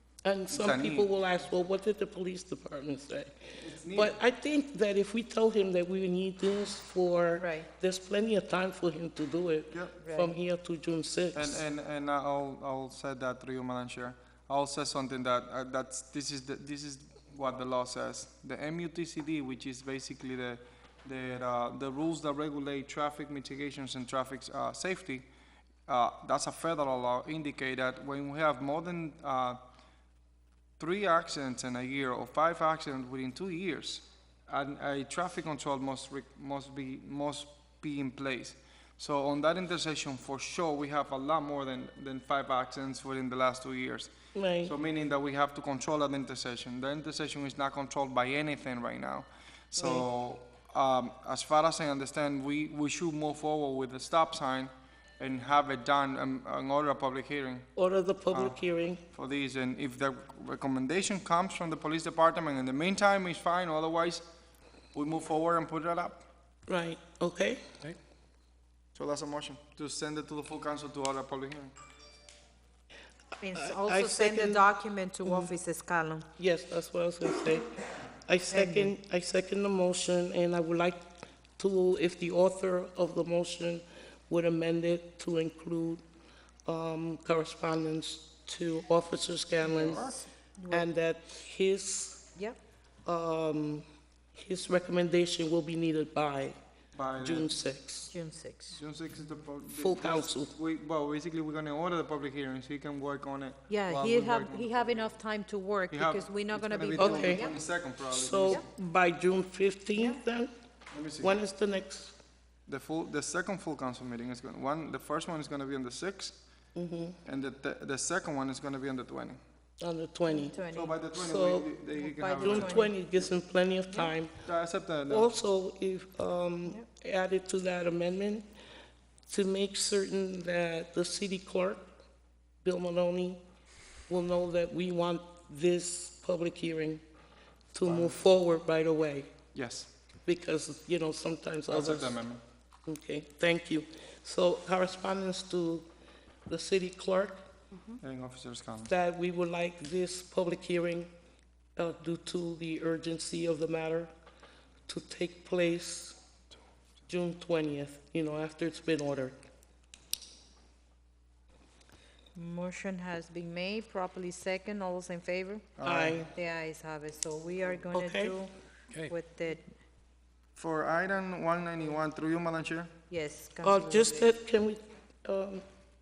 And a some need. people will ask, well, what did the police department say? But I think that if we tell him that we need this for, Right. there's plenty of time for him to do it Yeah. from Right. here to June And, 6th. and, and I'll, I'll say that through you, Madam Chair. I'll say something that, uh, that's, this is, the- this is what the law says. The MUTCD, which is basically the, the, uh, the rules that regulate traffic mitigations and traffic, uh, safety, uh, that's a federal law, indicate that when we have more than, uh, three accidents in a year or five accidents within two years, and a traffic control must, re- must be, must be in place. So on that intersection, for sure, we have a lot more than, than five accidents within the last two years. Right. So meaning that we have to control that intersection. The intersection is not controlled by anything right now. So, um, as far as I understand, we, we should move forward with the stop sign and have it done, um, and order a public hearing Order the uh, public hearing. for these, and if the recommendation comes from the police department, in the meantime, it's fine, otherwise, we move forward and put that up. Right, okay? So that's a motion, to send it to the full council to order a public hearing. Means I- I also send the second- document to Office Escalon. Yes, that's what I was gonna say. I second, I second the motion, and I would like to, if the author of the motion would amend it to include um, correspondence to Officer Scanlon, and that his, Yep, um, his recommendation will be needed by By June 6th. June 6. June sixth is the. pub- the- Full council. We, well, basically, we're gonna order the public hearing, so he can work on it. Yeah, while he we have, work on he it. have enough time to work He have- because we're not it's gonna be. till Okay. the Yeah. 22nd probably. So by June 15th then? Let me see. When is the next? The full, the second full council meeting is gonna, one, the first one is gonna be on the sixth, Mm-hmm. and the, the, the second one is gonna be on the twenty. On the 20th. Twenty. So by the So, twenty, they, they can by have it. June done. 20th gives him plenty of time I accept that, uh, Also, if, um, added to that amendment, to make certain that the city clerk, Bill Maloney, will know that we want this public hearing to move forward right away, yes, because, you know, sometimes I accept others. the amendment. Okay, thank you. So correspondence to the city clerk Hearing officers come. that we would like this public hearing, uh, due to the urgency of the matter, to take place June twentieth, you know, after it's been ordered. Motion has been made, properly second, all those in favor? Aye. The ayes have it, so we are gonna Okay. do with the, For item one ninety-one, through you, Madam Chair, yes. Uh, Councilor just Lee. that, can we, um,